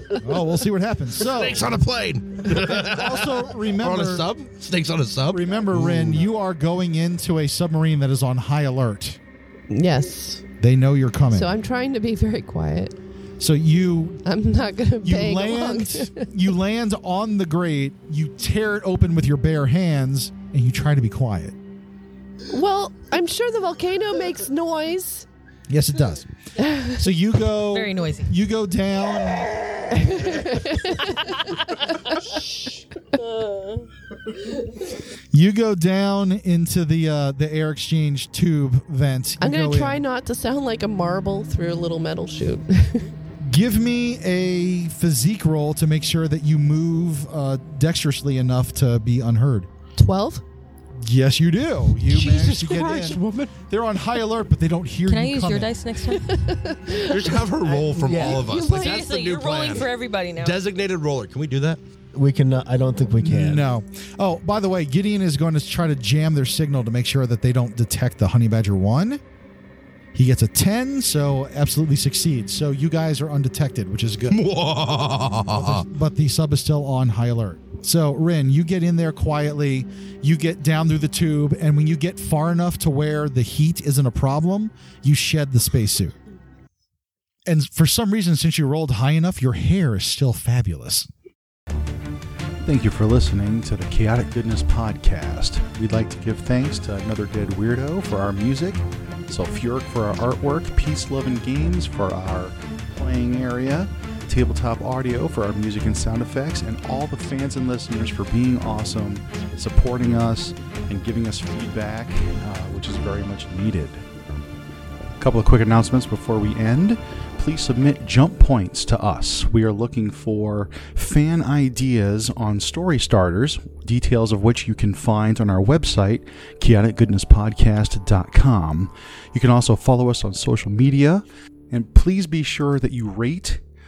oh, we'll see what happens. So Snakes on a plane. also Or on a remember, sub. Snakes on a sub. remember Rin, you are going into a submarine that is on high alert. Yes. They know you're coming. So, So I'm trying to be very quiet. so you I'm not gonna you bang along. land you land on the grate you tear it open with your bare hands and you try to be quiet Well, I'm sure the volcano makes noise. yes it does so you go Very noisy. you go down you go down into the uh the air exchange tube vent I'm You gonna go try in. not to sound like a marble through a little metal chute. give me a physique roll to make sure that you move uh dexterously enough to be unheard Twelve. yes you do you manage to get in woman. They're on high alert, but they don't hear Can I you. use your coming. dice next time? Just have her Uh, roll from Yeah. all of us. Like, that's the Seriously, new you're rolling plan. for everybody now. Designated roller. Can we do that? we cannot. I don't think we can. No. Oh, by the way, Gideon is going to try to jam their signal to make sure that they don't detect the Honey Badger 1. He gets a 10, so absolutely succeeds. So you guys are undetected, which is good. but the sub is still on high alert. So, Rin, you get in there quietly. You get down through the tube, and when you get far enough to where the heat isn't a problem, you shed the spacesuit. And for some reason, since you rolled high enough, your hair is still fabulous. Thank you for listening to the Chaotic Goodness Podcast. We'd like to give thanks to Another Dead Weirdo for our music, Sulfuric for our artwork, Peace Love and Games for our playing area, Tabletop Audio for our music and sound effects, and all the fans and listeners for being awesome, supporting us, and giving us feedback, uh, which is very much needed. Couple of quick announcements before we end. Please submit jump points to us. We are looking for fan ideas on story starters, details of which you can find on our website, chaoticgoodnesspodcast.com. You can also follow us on social media, and please be sure that you rate